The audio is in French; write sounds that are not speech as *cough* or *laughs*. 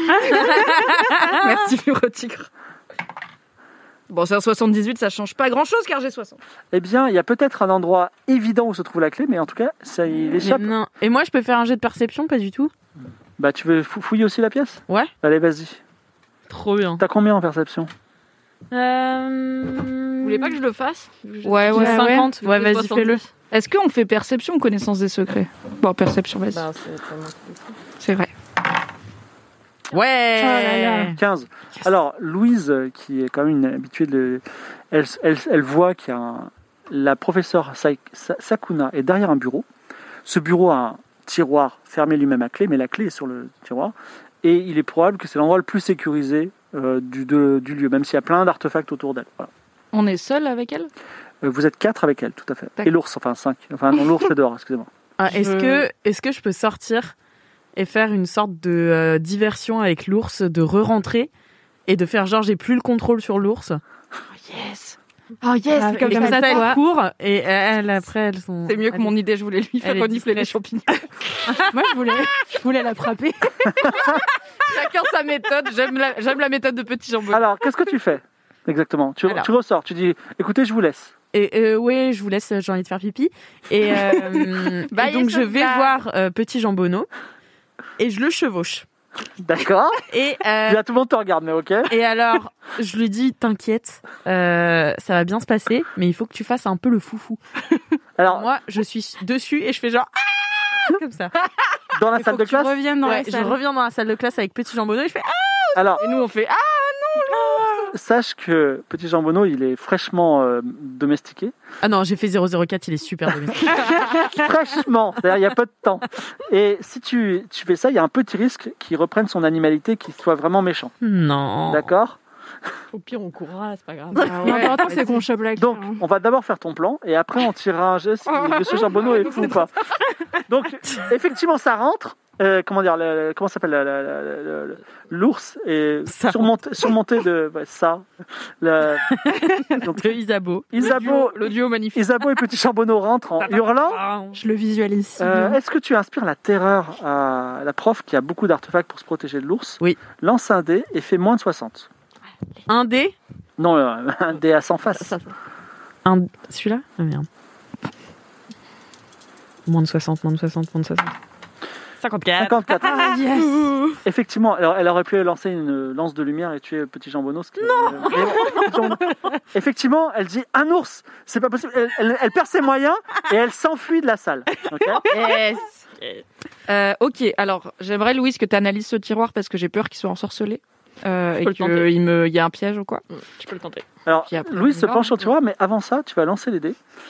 Merci, Furotigre. Ah. Bon, c'est un 78, ça change pas grand-chose car j'ai 60. Eh bien, il y a peut-être un endroit évident où se trouve la clé, mais en tout cas, ça il échappe. Mm. Non. Et moi, je peux faire un jet de perception Pas du tout. Bah, tu veux fou- fouiller aussi la pièce Ouais. Allez, vas-y. Trop bien. T'as combien en perception Euh... Vous voulez pas que je le fasse Ouais, ouais, ouais. 50. Ouais, vas-y, fais-le. Est-ce qu'on fait perception ou connaissance des secrets Bon, perception, vas-y. Bah, c'est vrai. Ouais Oh là là. 15. Alors, Louise, euh, qui est quand même une habituée de. Elle, elle, elle voit qu'il y a un- La professeure Sa- Sa- Sakuna est derrière un bureau. Ce bureau a un tiroir fermé lui-même à clé, mais la clé est sur le tiroir. Et il est probable que c'est l'endroit le plus sécurisé euh, du, de- du lieu, même s'il y a plein d'artefacts autour d'elle. Voilà. On est seul avec elle Euh, Vous êtes quatre avec elle, tout à fait. D'accord. Et l'ours, enfin cinq. Enfin non, l'ours est dehors, excusez-moi. Ah, est-ce Je- que est-ce que je peux sortir et faire une sorte de euh, diversion avec l'ours, de re-rentrer et de faire genre j'ai plus le contrôle sur l'ours Yes Oh yes, Ah, c'est comme et ça. comme ça, elle toi. court et elles après elles sont. C'est mieux que mon idée, je voulais lui faire Elle est renifler les discrète. *laughs* champignons. Moi je voulais, je voulais la frapper. Chacun sa méthode, j'aime la, j'aime la méthode de Petit Jambon. Alors, qu'est-ce que tu fais Exactement. Tu, Alors. tu ressors, tu dis écoutez, je vous laisse. Et euh, ouais, je vous laisse. J'ai envie de faire pipi. Et, *laughs* euh, Bye, Bah, et donc je Sophia. vais voir euh, petit jambonneau et je le chevauche. D'accord Et euh, Là, tout le monde te regarde, mais ok. Et alors, je lui dis, t'inquiète, euh, ça va bien se passer, mais il faut que tu fasses un peu le foufou. Alors, Moi, je suis dessus et je fais genre Ah comme ça. dans la Il faut salle que de tu classe, Ah, reviennes dans Ouais, la je salle. reviens dans la salle de classe avec Petit Jean Bonneau et je fais Ah alors Et nous, on fait Ah sache que Petit Jean Bonneau, il est fraîchement euh, domestiqué. Ah non, j'ai fait 004, il est super domestique. Fraîchement D'ailleurs, il y a peu de temps. Et si tu, tu fais ça, il y a un petit risque qu'il reprenne son animalité, qu'il soit vraiment méchant. non. D'accord Au pire, on courra, c'est pas grave. L'important c'est qu'on chope la clé. Donc, hein. on va d'abord faire ton plan, et après, on tirera un *laughs* geste si Monsieur Jean Bonneau est fou ou pas. Donc, effectivement, ça rentre. Euh, comment dire le- le- Comment s'appelle la- la- la- la- la- la- L'ours est Ça surmonté, surmonté de ouais, ça. *laughs* La- donc, De Isabeau. Isabeau, Le duo magnifique. Isabeau et Petit Charbonneau rentrent en hurlant. Je le visualise. si Euh, bien. Est-ce que tu inspires la terreur à la prof qui a beaucoup d'artefacts pour se protéger de l'ours Oui. Lance un dé et fait moins de 60. Un dé Non, euh, *laughs* un dé à 100 faces. Un... Celui-là Ah merde. Moins de 60, moins de 60, moins de 60. 54. 54. Ah, yes. Effectivement, alors, elle aurait pu lancer une lance de lumière et tuer Petit Jean Bonneau. ce qui- euh, mais bon, Petit *laughs* Jean Bonneau- Effectivement, elle dit un ours, c'est pas possible. Elle, elle- elle perd ses moyens et elle s'enfuit de la salle. Ok Yes Euh, Ok, alors j'aimerais, Louise, que tu analyses ce tiroir parce que j'ai peur qu'il soit ensorcelé. Euh, et peux le tenter. qu'il me... y a un piège ou quoi. Je peux le tenter. Alors, Puis après, Louise on se va, penche sur on le tiroir, mais avant ça, tu vas lancer les dés.